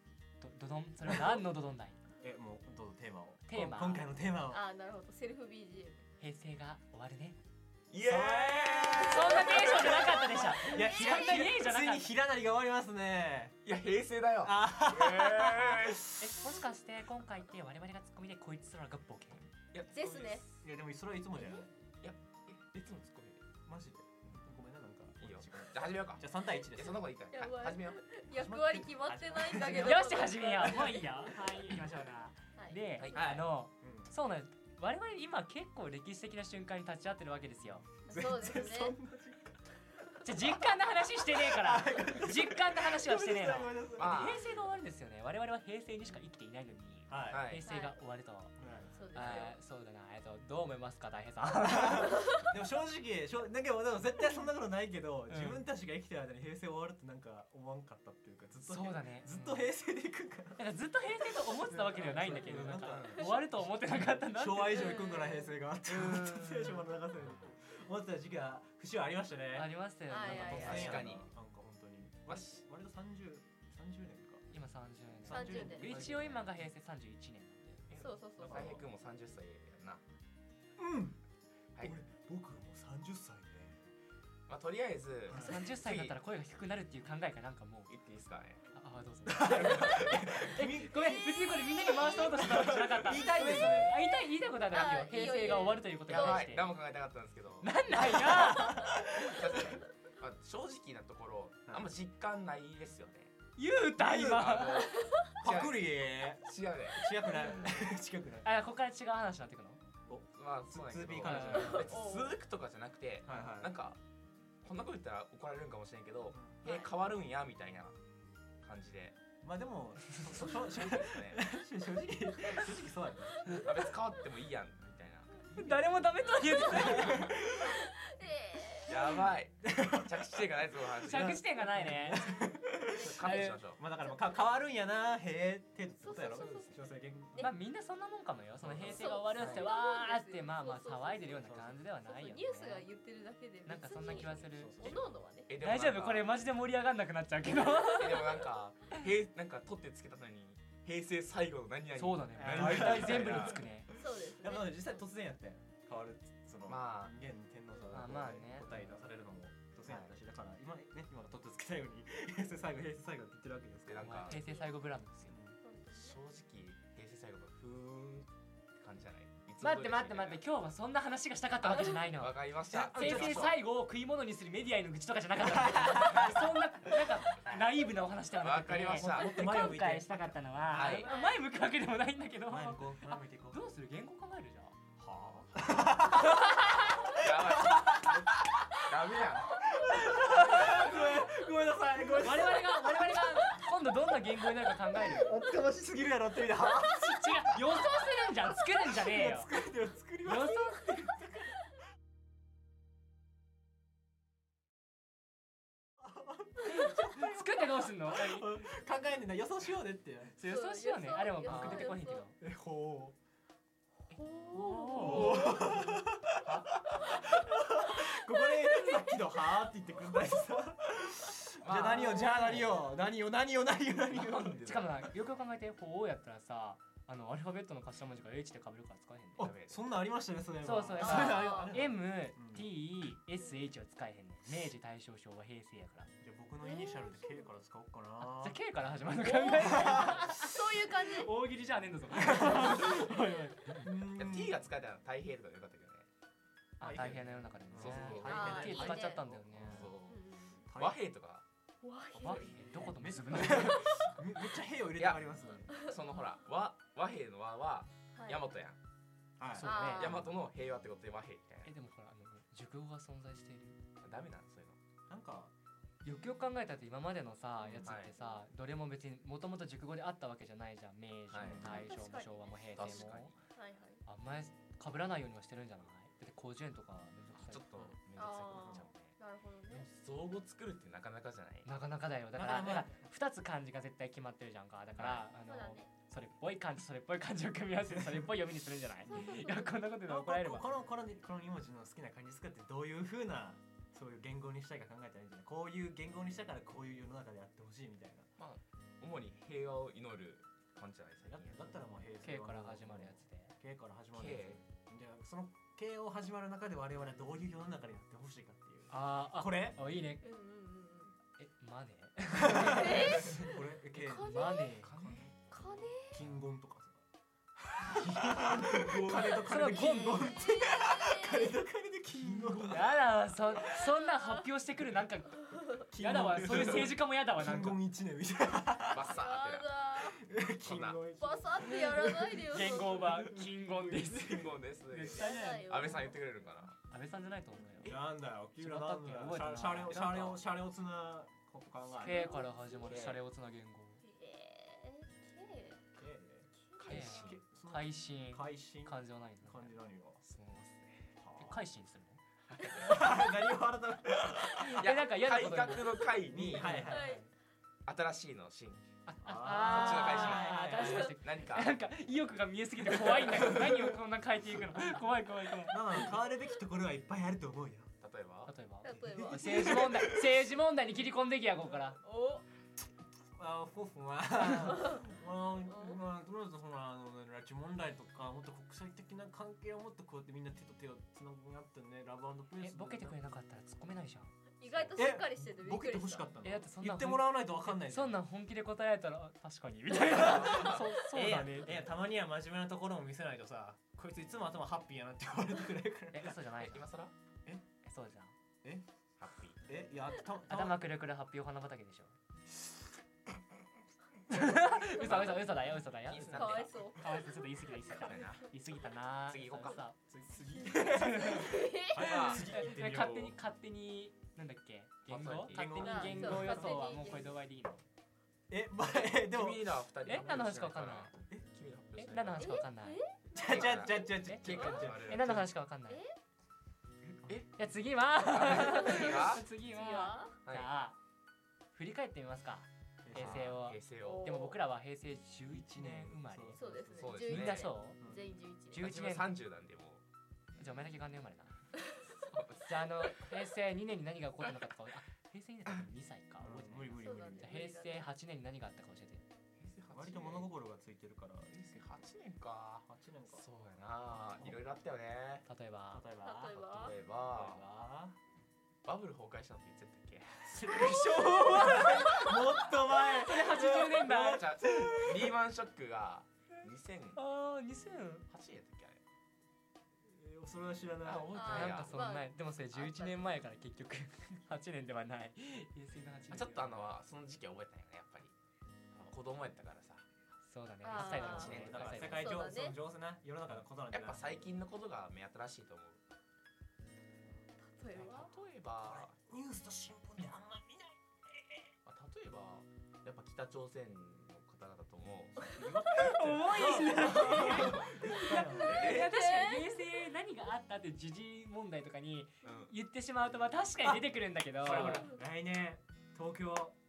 どどどんそれは何のどどんだいえもうどうぞテーマをテーマこん今回のテーマをあーなるほどセルフ BGM 平成が終わるねイエそんなテンションじゃなかったでしょーイいやひそらんなイエーイじゃなかったついに平成が終わりますねいや平成だよえもしかして今回って我々がツッコミでこいつらがボケいやゼスですいやでもそれはいつもじゃないえいつもツッコミマジでごめんななんかいいよ違うじゃあ始めようかじゃあ3対1でいやすそんなこと言いたいやはばい始めよう役割決まってないんだけどよし始めようもういいよはい行きましょうなはいで、あはいのうんそうなんです我々今結構歴史的な瞬間に立ち会ってるわけですよそうですねそんなじゃ実感の話してねえから実感の話はしてねえのごめんなさいあ平成が終わるんですよね我々は平成にしか生きていないのにははいい平成が終わると、そうですよあーそうだなえっとどう思いますか大平さでも正直しょだけどでも絶対そんなことないけど、ん自分たちが生きてる間に平成終わるってなんか思わんかったっていうかずんっとそうだねずっと平成でいくんかなん かずっと平成と思ってたわけではないんだけどうんなんかうん終わると思ってなかった ななって昭和以上いくんから平成がってうん思ってたよ昭和の長さより思ってた時期は節はありましたねありましたよねはいなんか突然はい確はいか確かにになんか本当にわし割と三十三十年今30か年30年30一応今が平成31年そうそうそうまあ大平君も30歳やなうんはい俺僕もう三十歳ねまあとりあえずなんで30歳になったら声が低くなるっていう考えがなんかもう言っていいですかねああどうぞ えごめん別にこれみんなに回そうとしたわけじゃなかった言いたいです言いたい言いたいことはないよあい平いよ成が終わるということにや対ばしいて何も考えたかったんですけどなんないや確かにまあ正直なところあんま実感ないですよね言うた今あのパクリ違うね近くない近くあないここから違う話になっていくのまあそうなんやけど 2P からじゃない別に続くとかじゃなくてはいはいなんかこんなこと言ったら怒られるんかもしれんけどうんえ変わるんやみたいな感じでまあでもそそ正正直直ですね正直正直そうやねあ別に変わってもいいやんみたいな 誰もダメとは言ってないえやばい着地点がないぞこの話着地点がないねカットしましょうまあだからまあか変わるんやなへえってことやろそうそう女性言語まあみんなそんなもんかもよその平成が終わるってそうわーっそうてまあまあそうそうそう騒いでるような感じではーそなうそういよねニュースが言ってるだけで別になんかそんな気はするそうおのおのはねえでもな大んか丈夫これマジで盛り上がんなくなっちゃうけどえでもなんか平なんか取ってつけたのに平成最後の何々 そうだねはい大体全部につくねそうですねでも実際突然やって変わるその、まあ人間天皇さんまあまあね答え出されるのも突然やったし、だから今ね今の取ってつけたように平成最後平成最後って言ってるわけですけどなんおか前平成最後ブランドですよ正直平成最後のふーんって感じじゃないいつも待っ通てり待って待って今日はそんな話がしたかったわけじゃないのわかりました平成後最後を食い物にするメディアへの愚痴とかじゃなかったそんななんかナイーブなお話ではなかったわかりましもたっでと前を向今いて回したかったのは、はい前向くわけでもないんだけど前向こう前向いていこうどうする言語考えるじゃんはダメやあごめんなさいごめんな我々が我々が今度どんな言語になるか考えるよおっかましすぎるやろって意味ではあ違う予想するんじゃん作るんじゃねえよ作りで作り予ます想 作ってどうすんの何考えんねんな予想しようねってそう予想しようねそうあれも予想僕出てこへんけどえほおーうここでさっきの「はあ」って言ってくんないさ じゃあ何をじゃあ何を何を何を何を何をなんでしかもなよくよく考えて「ほう」やったらさあのアルファベットの頭文字が H で被るから使えへんねあそんなんありましたねそれはそうそうれはあれは MTSH は使えへんねん明治大正昭和平成やからじゃあ僕のイニシャルで K から使おうかなじゃあ K から始まるの考えそういう感じ大喜利じゃねえんだぞうんいや T が使えたら太平とかでよかったけどねあ大変な世の中でもねそうそうそうあー手使っちゃったんだよねう和平とかんわひ和平どこと結ぶのめめっちゃ兵を入れてありますね そのほら和和平の和ははい大和やんはいそうだあね大和の平和ってことで和平みたえいでもほらあの熟語が存在しているなダメなんそういうのなんかよくよく考えたって今までのさうんやつってさ、どれも別にもともと熟語であったわけじゃないじゃん明治もはい大正も確かに昭和も平成確もかにはいはいあんまり被らないようにはしてるんじゃないだって広辞苑とかめんどくさいちょっとめんどくさいことになっちゃうねなるほどね。造語作るってなかなかじゃないなかなかだよだかならかだなかから2つ漢字が絶対決まってるじゃんかだからあそのうだね。それっぽい漢字それっぽい漢字を組み合わせてそれっぽい読みにするんじゃないそうそうそういやこんなことで怒られるわこのこのこのこの2文字の好きな漢字作ってどういう風なそういう言語にしたいか考えたらいいんじゃないこういう言語にしたからこういう世の中でやってほしいみたいなまあ主に平和を祈る感じじゃないだ最近だったらもう平成 K から始まるやつでつ K から始まるやつじゃあその K を始まる中で我々はどういう世の中になってほしいかっていうあーあこれあいいねうんうんうんうん。えマネえー、これ K 金マネー金金言とかそれ金と金金はで金言ゴン金と金で金言やだわそそんなん発表してくるなんか金やだわそういう政治家もやだわなん金か言一年みたいなバッサーってなそんな金言バサってやらないでよ。言語版金言です金言です絶そん対なね安倍さん言ってくれるかな安倍さんじゃないと思うよなんだよ急違っなたなっんけだよ覚えてないシャレオシャレなんオかシャレオツなこと考 K えから始まるシャレオツな言語ええ改え心改心会心漢字はないんだ感じ何がそうですねえ改心するの 何を改いめやなんか嫌なこ改と革の会ににはいはいはい新しいの新あこっちの会ー心あー確か何かになんか意欲が見えすぎて怖いんだけど何をこんな変えていくの怖い怖い怖いママ変わるべきところはいっぱいあると思うよ例えば例えばー。例えば。政治 問題政治問題に切り込んできやここからお。あフォフはまあまあとりあえずほらあの拉致問題とかもっと国際的な関係をもっとこうやってみんな手と手をつなぐなってねラブプレえスボケてくれなかったら突っ込めないじゃん意外としっかりしててびっボくケてりほししかた。ったのえだってそんな言ってもらわないとわかんないそんななん本気で答えられたらあ確かにみたいなそうそうだねいやたまには真面目なところも見せないとさこいついつも頭ハッピーやなって言われてくれるからえ嘘じゃないえじゃん今更えそうじゃんハッピーえいやたたま頭くるくる発表花畑 でしょ嘘嘘嘘だよ嘘だよいいっす嘘ねだかよわいそう。かわいそうちょっと言い過ぎた言い過ぎただな言い過ぎたな次行こうか次まあ次行ってみよう勝手に勝手になんだっけ言語パーソナ勝リ手に言ティ語予想はもうこれ動画でいいのえまえでも君ら二人え何の話か分かんないえ君ら発表え何の話かわかんしないないじゃじゃじゃじゃじゃえじゃじゃえ何の話かわかんないえじゃあ次は次は 次次はは。じゃはあ振り返ってみますか平成を平成をでも僕らは平成11年生まれそうそうですね。そうですねみ11んなそう全員11 11自分三十なんでもうじゃあお前だけ元年生まれなじゃああの平成2年に何が起こったのかとかあ平成2年だったら2歳か覚えて無ない理無理無理無じゃ理あ平成8年に何があったか教えて割と物心がついてるから平成八年か8年かそうやないろいろあったよね例えば例えば例えば例え例ばえばバブル崩壊したのっていつやったっけ昭和もっと前それ80年 代じゃあリーマンショックが2008年やっあー2000たっけあれそれは知らないあ覚えてなないんやかそんまなあでもそれ11年前から結局8年ではない平成の8あ年ちょっとあのその時期は覚えてないよねやっぱりあの子供やったからさそうだねあー1歳だもんねだだかからら1歳世界だ情そう勢だね上手な世の中のことなんてやっぱ最近のことが目新しいと思う例例えば。えば、ニュースと新聞であんま見ないまあ、例えばやっぱ北朝鮮の方々とも重いねえい や確かに平成何があったって時事問題とかに言ってしまうとまあ確かに出てくるんだけどほらほら来年東京